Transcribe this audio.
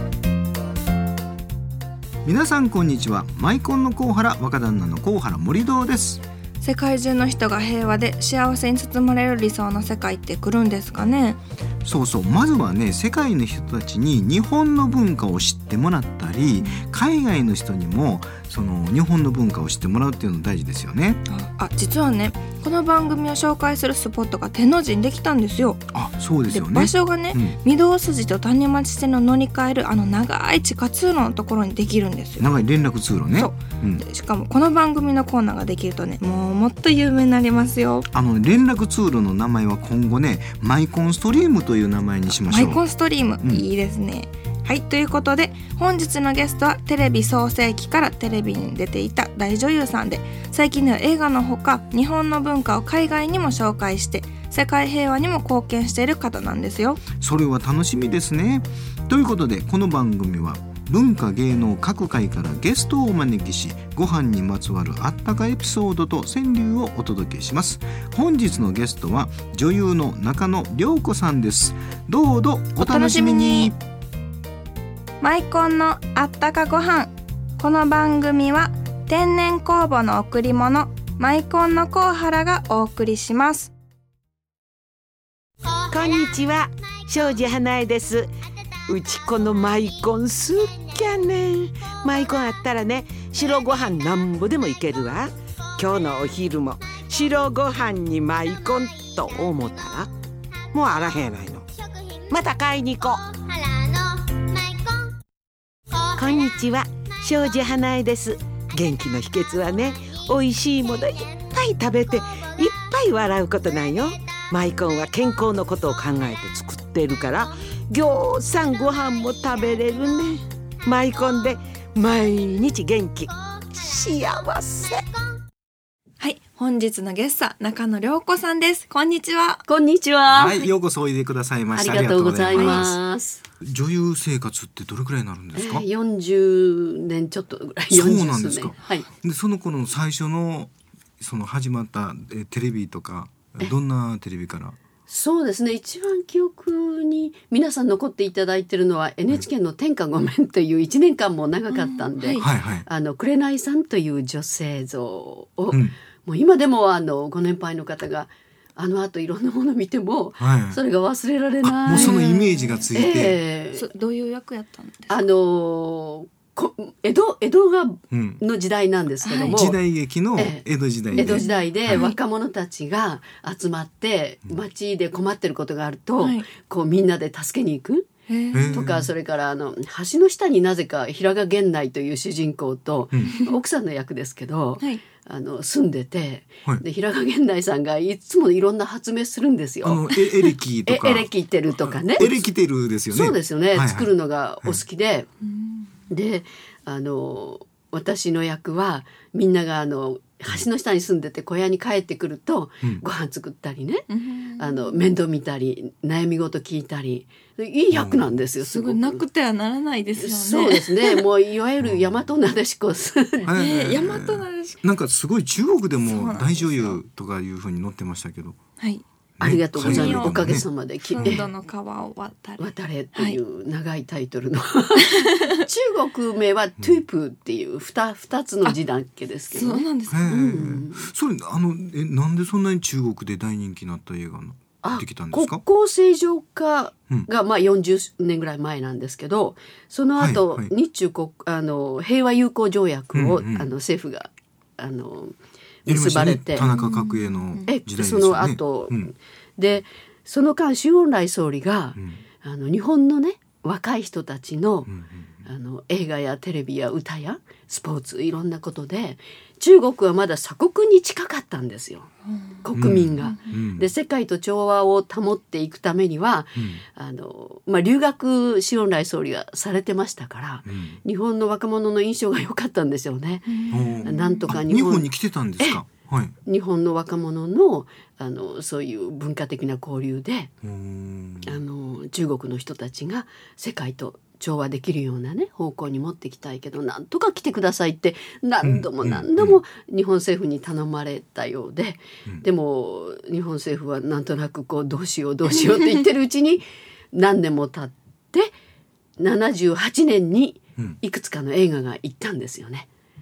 皆さんこんにちはマイコンのコウハラ若旦那のコウハラ森堂です世界中の人が平和で幸せに包まれる理想の世界って来るんですかねそうそうまずはね世界の人たちに日本の文化を知ってもらったり海外の人にもその日本の文化を知ってもらうっていうの大事ですよねあ実はねこの番組を紹介するスポットが天王寺にできたんですよあそうですでよね場所がね、うん御堂筋と谷町線の乗り換えるあの長い地下通路のところにできるんですよ長い連絡通路ねそうんでしかもこの番組のコーナーができるとねもうもっと有名になりますよあの連絡ツールの名前は今後ねマイコンストリームという名前にしまマしイょコうンストリーム、うんいいですねはいということで本日のゲストはテレビ創世期からテレビに出ていた大女優さんで最近では映画のほか日本の文化を海外にも紹介して世界平和にも貢献している方なんですよそれは楽しみですねということでこの番組は文化芸能各界からゲストをお招きしご飯にまつわるあったかエピソードと川柳をお届けします本日のゲストは女優の中野涼子さんですどうぞお楽しみにマイコンのあったかご飯この番組は天然酵母の贈り物マイコンのコウハラがお送りしますこんにちは庄司花江ですうちこのマイコンすっきゃねマイコンあったらね白ご飯なんぼでもいけるわ今日のお昼も白ご飯にマイコンと思ったらもうあらへんやないのまた買いに行こうこんにちは庄司花江です元気の秘訣はね美味しいものいっぱい食べていっぱい笑うことなんよマイコンは健康のことを考えて作っているからぎょうさんご飯も食べれるねマイコンで毎日元気幸せはい本日のゲストは中野涼子さんですこんにちはこんにちは。はい、ようこそおいでくださいまあしりたがとうございあます。りがとうございます女優生活ってどれくらいになるんですか、四十年ちょっとぐらい。そうなんですか40数年はい。でその頃の最初のその始まったえーテレビとかどんなテレビからそうですね。一番記憶に皆さん残っていただいてるのは NHK の天下御免という一年間も長かったんで、うんはいはい、あの紅さんという女性像を、うんもう今でもあのご年配の方があの後いろんなもの見ても、はい、それが忘れられない。あもうそのイメージがついて、ええそどういう役やったんですかあのこ江戸江戸がうん、の時代なんですけども、時代劇のえ江戸時代で、江戸時代はでい若者たちが集まって町で困ってることがあると、はいこうみんなで助けに行くへーえとか、それからあの橋の下になぜか平賀源内という主人公と、奥さんの役ですけど、はいあの住んでて、はいで平賀源内さんがいつもいろんな発明するんですあよ。のエエレキとえかエレキテルとかね。エレキテルですよねそうですよね、はいはい作るのがお好きで、であの私の役はみんながあの橋の下に住んでて小屋に帰ってくると、んご飯作ったりね、うんあの面倒見たり悩み事聞いたりいい役なんですよ、すすごごいく。なくてはならないですよね。そうですねもういわゆる大和なでしこすはいはいねえ大和なでしこなんかすごい中国でそうなもん大ですよ女優とかいうふうに載ってましたけど、ねはい。 ありがとうござい海外でまもすねおかげさまでき今度の川を渡る。渡れという長いタイ トルの、中国名はトゥープーっていう二二つの字だっけですけそど、うね、なんですへえね。それあのえなんでそんなに中国で大人気になった映画のできたんですか国交正常化がまあ40年ぐらい前なんですけど、その後、はいはい日中国あの平和友好条約を、うんうんあの政府があのやりまし結たばねれて、田中角栄の時代えですそよねの後、うんでその間周恩来総理が、んあの日本のね若い人たちの,、んあの映画やテレビや歌やスポーツいろんなことで中国はまだ鎖国に近かったんですよ国民が。うんで世界と調和を保っていくためには、あのまあ、留学周恩来総理がされてましたから、ん日本の若者の印象が良かったんでしょうね。おーなんとかあ日日本本に来てたんですか。はい。日本の若者のあのそういう文化的な交流でうーんあの中国の人たちが世界と調和できるようなね方向に持っていきたいけどなんとか来てくださいって何度も何度も日本政府に頼まれたようで、うんでも日本政府はなんとなくこうどうしようどうしようって言ってるうちに何年も経って78年にうんいくつかの映画が行ったんですよね。